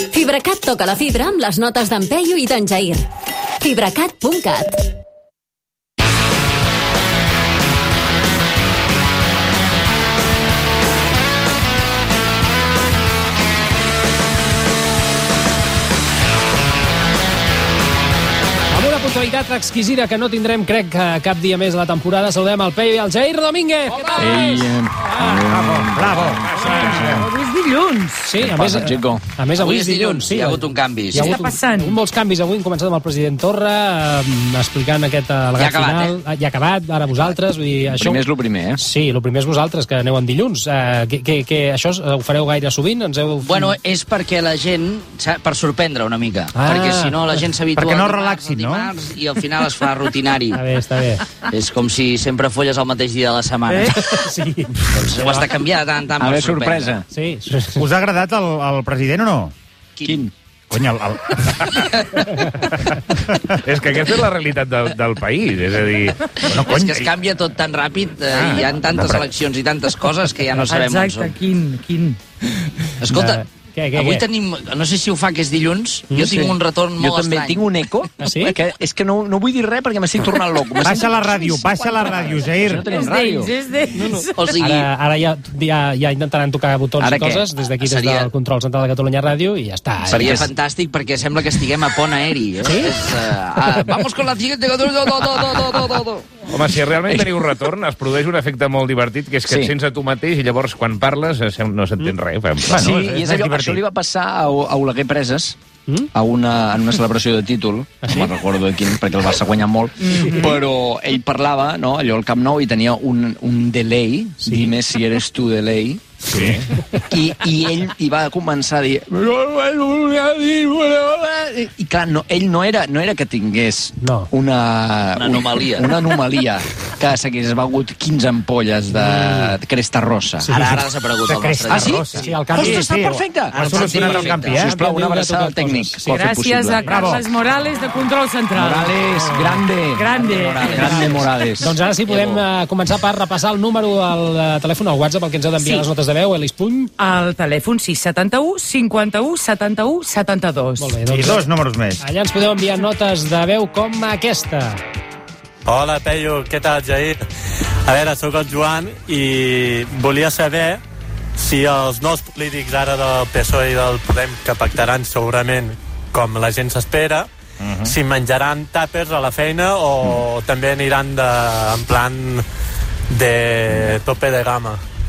Fibracat toca la fibra amb les notes d'en Peyu i d'en Jair. Fibracat.cat Amb una puntualitat exquisida que no tindrem, crec, que cap dia més a la temporada, saludem el Peyu i el Jair Domínguez. Què tal? Ei, eh, Avui és dilluns. Sí, a més, eh, passa, chico? a més avui, Avui és dilluns, hi ha hagut un canvi. Hi ha Què hagut està passant? Un, un molts canvis avui, hem començat amb el president Torra, eh, explicant aquest Ja al·legat ha acabat, final. Eh? Ja ha acabat, ara vosaltres. Vull dir, això... primer és el primer, eh? Sí, el primer és vosaltres, que aneu en dilluns. Eh, que, que, que això eh, ho fareu gaire sovint? Ens heu... Bueno, eh. és perquè la gent... s'ha- Per sorprendre una mica. Ah. perquè si no, la gent s'habitua... Perquè no al dimarts, relaxin, al no? dimarts, I al final es fa rutinari. Està bé, està bé. és com si sempre folles el mateix dia de la setmana. Eh? Sí, Doncs ho has de canviar de tant en tant A per veure, sorprendre. sorpresa. sí. Us ha agradat el, el president o no? eh? Quin? Cony, el, el... És que aquesta és la realitat del, del país, és a dir... No, És cony, que es canvia tot tan ràpid, eh, hi ha tantes eleccions i tantes coses que ja no sabem on Exacte, som. quin, quin. Escolta, Eh, què, què, avui què? tenim... No sé si ho fa, que és dilluns. Jo tinc un retorn jo molt també estrany. tinc un eco. Ah, sí? Que és que no, no vull dir res perquè m'estic tornant loco. Me Baixa sento- la ràdio, baixa la ràdio, Jair. No tenim És ràdio. d'ells, és d'ells. O sigui, Ara, ara ja, ja, ja intentaran tocar botons Ara i coses què? des d'aquí, des Seria- del control central de Catalunya Ràdio, i ja està. Seria eh? fantàstic perquè sembla que estiguem a pont aeri. Eh? Sí? És, uh, ah, vamos con la siguiente... Do, do, do, do, do, do, do, do. Home, si realment teniu retorn, es produeix un efecte molt divertit, que és que Sí. et sents a tu mateix i llavors quan parles eh, sem- no s'entén res. Fem, Sí, Bueno, i és és allò, divertit. això li va passar a, a Oleguer Preses, a una, en una celebració de títol, no me'n recordo de quin, perquè el Barça guanyar molt, però ell parlava, no?, allò al Camp Nou i tenia un, un delay, dime si eres tu delay, Sí. i, i ell hi va començar a dir i clar, no, ell no era, no era que tingués No. una, Una anomalia. una anomalia que s'hagués begut 15 ampolles de cresta rossa Ara, ara ha desaparegut el nostre Ah, sí? rossa. Sí, el canvi... Ostres, està perfecte! Ha solucionat el campi, eh? sisplau, Canviem una de abraçada al totes tècnic coses. que ho ha fet Gràcies a possible. Carles Morales, de Control Central. Morales, grande Grande. grande Morales Doncs ara sí podem eh, començar per repassar el número al eh, telèfon, al WhatsApp, el que ens heu d'enviar Sí. les notes de veu, Elis Puny. Al telèfon 671 51 71 72. Molt bé, I doncs dos números més. allà ens podeu enviar notes de veu com aquesta. Hola, Peyu, què tal, Jair? A veure, sóc el Joan i volia saber si els nous polítics ara del PSOE E i del Podem que pactaran segurament com la gent s'espera, uh -huh. si menjaran tàpers a la feina o també aniran de, en plan de tope de gama.